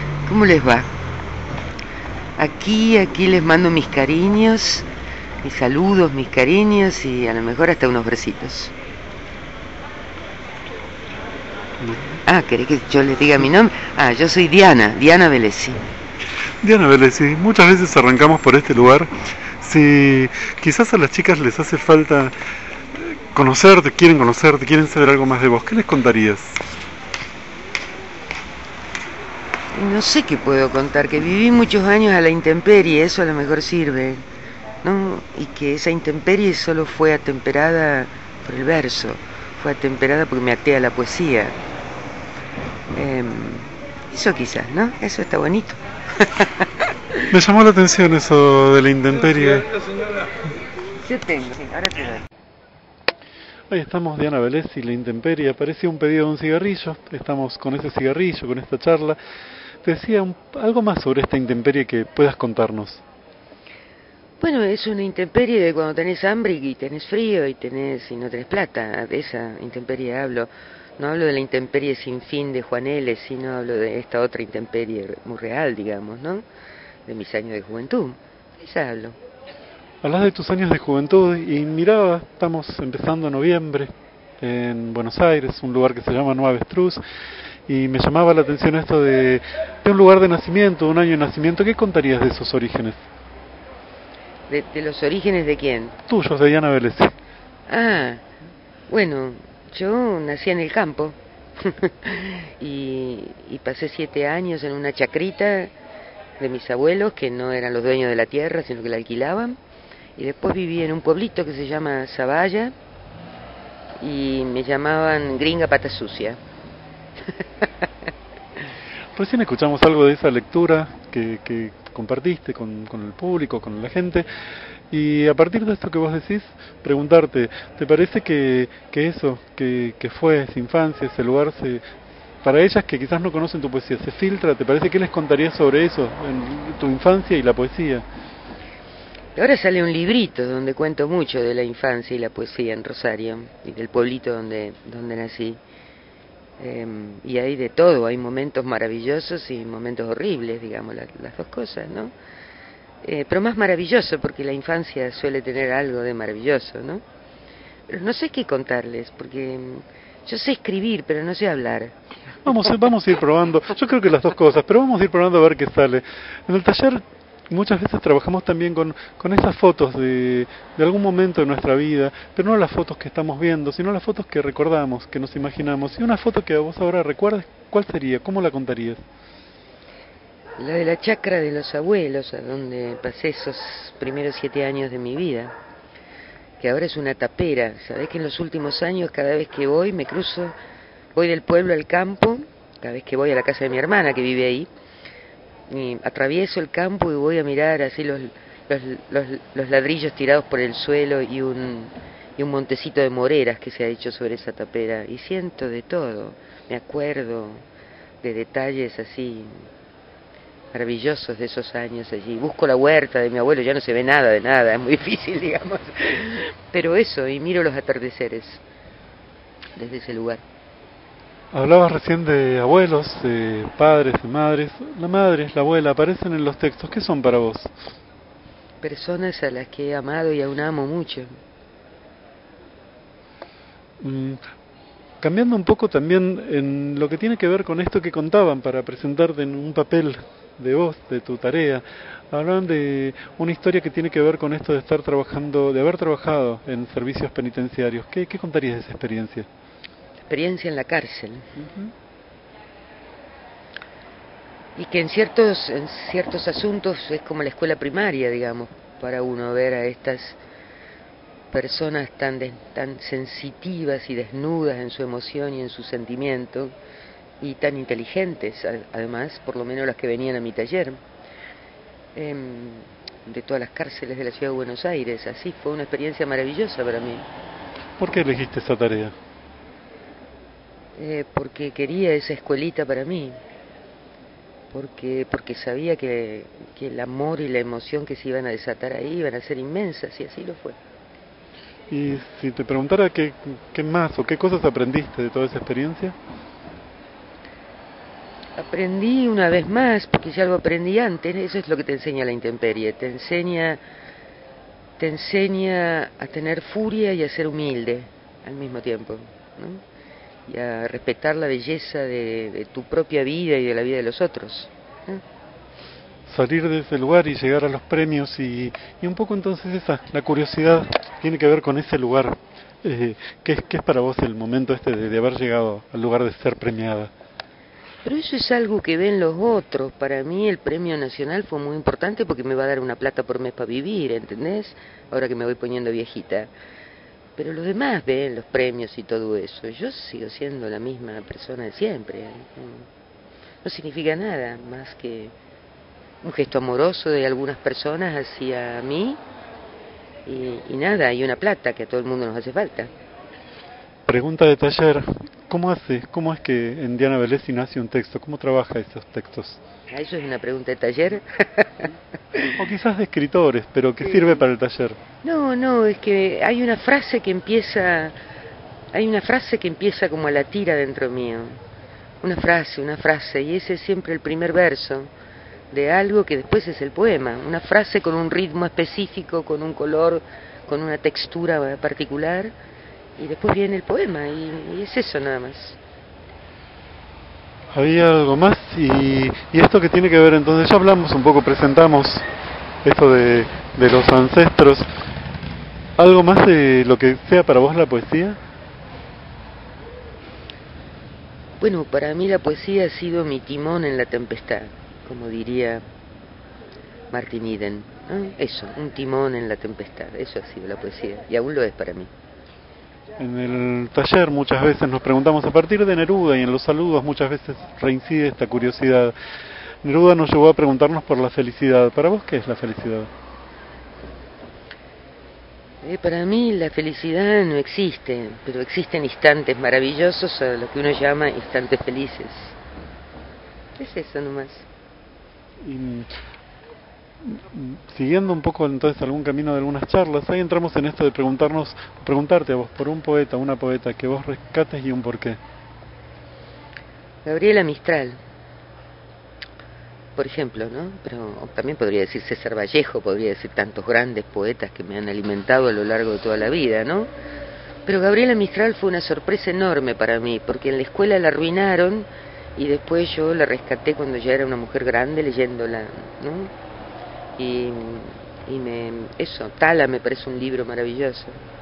¿cómo les va? Aquí, aquí les mando mis cariños, mis saludos, mis cariños y a lo mejor hasta unos besitos. Ah, ¿querés que yo les diga mi nombre? Ah, yo soy Diana, Diana Velesi. Diana Velesi, muchas veces arrancamos por este lugar. Si quizás a las chicas les hace falta conocerte, quieren conocerte, quieren saber algo más de vos, ¿qué les contarías? No sé qué puedo contar, que viví muchos años a la intemperie, eso a lo mejor sirve, ¿no? Y que esa intemperie solo fue atemperada por el verso, fue atemperada porque me até a la poesía. Em, eso quizás, ¿no? Eso está bonito. Me llamó la atención eso de la intemperie. Yo tengo, ahora te doy. Ahí estamos, Diana Vélez y la intemperie. Apareció un pedido de un cigarrillo. Estamos con ese cigarrillo, con esta charla. Te decía algo más sobre esta intemperie que puedas contarnos. Bueno, es una intemperie de cuando tenés hambre y tenés frío y tenés y no tenés plata. De esa intemperie hablo. No hablo de la intemperie sin fin de Juan L., sino hablo de esta otra intemperie muy real, digamos, ¿no? De mis años de juventud. De esa hablo. Hablas de tus años de juventud y miraba, estamos empezando noviembre en Buenos Aires, un lugar que se llama Nueva Avestruz, y me llamaba la atención esto de, de un lugar de nacimiento, un año de nacimiento. ¿Qué contarías de esos orígenes? ¿De, de los orígenes de quién? Tuyos, de Diana Vélez. Ah, bueno, yo nací en el campo y, y pasé siete años en una chacrita de mis abuelos, que no eran los dueños de la tierra, sino que la alquilaban. Y después viví en un pueblito que se llama Zavalla y me llamaban gringa pata sucia. Recién escuchamos algo de esa lectura que, compartiste con, el público, con la gente, y a partir de esto que vos decís, preguntarte, ¿te parece que, que eso, que, que fue esa infancia, ese lugar, se, para ellas que quizás no conocen tu poesía, se filtra? ¿Te parece que les contarías sobre eso, en tu infancia y la poesía? Ahora sale un librito donde cuento mucho de la infancia y la poesía en Rosario y del pueblito donde, donde nací. Eh, y hay de todo, hay momentos maravillosos y momentos horribles, digamos, la, las dos cosas, ¿no? Eh, pero más maravilloso porque la infancia suele tener algo de maravilloso, ¿no? Pero no sé qué contarles porque yo sé escribir, pero no sé hablar. Vamos, vamos a ir probando. Yo creo que las dos cosas, pero vamos a ir probando a ver qué sale. En el taller muchas veces trabajamos también con, con esas fotos de, de algún momento de nuestra vida, pero no las fotos que estamos viendo, sino las fotos que recordamos, que nos imaginamos. Y una foto que a vos ahora recuerdes, ¿cuál sería? ¿Cómo la contarías? La de la chacra de los abuelos, a donde pasé esos primeros siete años de mi vida, que ahora es una tapera. Sabés que en los últimos años, cada vez que voy, me cruzo, voy del pueblo al campo, cada vez que voy a la casa de mi hermana que vive ahí, y atravieso el campo y voy a mirar así los, los, los, los, ladrillos tirados por el suelo y un, y un montecito de moreras que se ha hecho sobre esa tapera. Y siento de todo, me acuerdo de detalles así maravillosos de esos años allí. Busco la huerta de mi abuelo, ya no se ve nada de nada, es muy difícil, digamos. Pero eso, y miro los atardeceres desde ese lugar. Hablabas recién de abuelos, de padres, de madres. La madre, la abuela, aparecen en los textos. ¿Qué son para vos? Personas a las que he amado y aún amo mucho. Mm, cambiando un poco también en lo que tiene que ver con esto que contaban para presentarte en un papel de vos, de tu tarea, hablan de una historia que tiene que ver con esto de estar trabajando, de haber trabajado en servicios penitenciarios. ¿Qué, qué contarías de esa experiencia? Experiencia en la cárcel. Uh -huh. Y que en ciertos, en ciertos asuntos es como la escuela primaria, digamos, para uno ver a estas personas tan, de, tan sensitivas y desnudas en su emoción y en su sentimiento, y tan inteligentes, además, por lo menos las que venían a mi taller, eh, de todas las cárceles de la ciudad de Buenos Aires. Así fue una experiencia maravillosa para mí. ¿Por qué elegiste esa tarea? Eh, porque quería esa escuelita para mí, porque, porque sabía que, que el amor y la emoción que se iban a desatar ahí iban a ser inmensas y así lo fue. Y si te preguntara qué, qué más o qué cosas aprendiste de toda esa experiencia. Aprendí una vez más, porque ya algo aprendí antes, eso es lo que te enseña la intemperie, te enseña, te enseña a tener furia y a ser humilde al mismo tiempo, ¿no? Y a respetar la belleza de, tu propia vida y de la vida de los otros. Salir de ese lugar y llegar a los premios y, y un poco entonces esa, la curiosidad tiene que ver con ese lugar. Eh, ¿qué, es, ¿Qué es para vos el momento este de haber llegado al lugar de ser premiada? Pero eso es algo que ven los otros. Para mí el premio nacional fue muy importante porque me va a dar una plata por mes para vivir, ¿entendés? Ahora que me voy poniendo viejita. Pero los demás ven los premios y todo eso. Yo sigo siendo la misma persona de siempre. No significa nada más que un gesto amoroso de algunas personas hacia mí y, y nada, y una plata que a todo el mundo nos hace falta. Pregunta de taller. ¿Cómo hace? ¿Cómo es que en Diana Vélez nace un texto? ¿Cómo trabaja esos textos? Ah, eso es una pregunta de taller. o quizás de escritores, pero ¿qué sirve para el taller? No, no, es que hay una frase que empieza, hay una frase que empieza como a la tira dentro mío. Una frase, una frase, y ese es siempre el primer verso de algo que después es el poema. Una frase con un ritmo específico, con un color, con una textura particular y después viene el poema y, es eso nada más. Había algo más y, y, esto que tiene que ver, entonces ya hablamos un poco, presentamos esto de, de los ancestros. ¿Algo más de lo que sea para vos la poesía? Bueno, para mí la poesía ha sido mi timón en la tempestad, como diría Martin Eden. Eso, un timón en la tempestad, eso ha sido la poesía, y aún lo es para mí. En el taller muchas veces nos preguntamos, a partir de Neruda y en los saludos muchas veces reincide esta curiosidad. Neruda nos llevó a preguntarnos por la felicidad. ¿Para vos qué es la felicidad? Eh, para mí la felicidad no existe, pero existen instantes maravillosos a lo que uno llama instantes felices. Es eso nomás. Y siguiendo un poco entonces algún camino de algunas charlas, ahí entramos en esto de preguntarnos, preguntarte a vos por un poeta, una poeta que vos rescates y un porqué. Gabriela Mistral, por ejemplo, ¿no? Pero también podría decir César Vallejo, podría decir tantos grandes poetas que me han alimentado a lo largo de toda la vida, ¿no? Pero Gabriela Mistral fue una sorpresa enorme para mí, porque en la escuela la arruinaron y después yo la rescaté cuando ya era una mujer grande leyéndola, ¿no? Y, y me, eso, Tala me parece un libro maravilloso.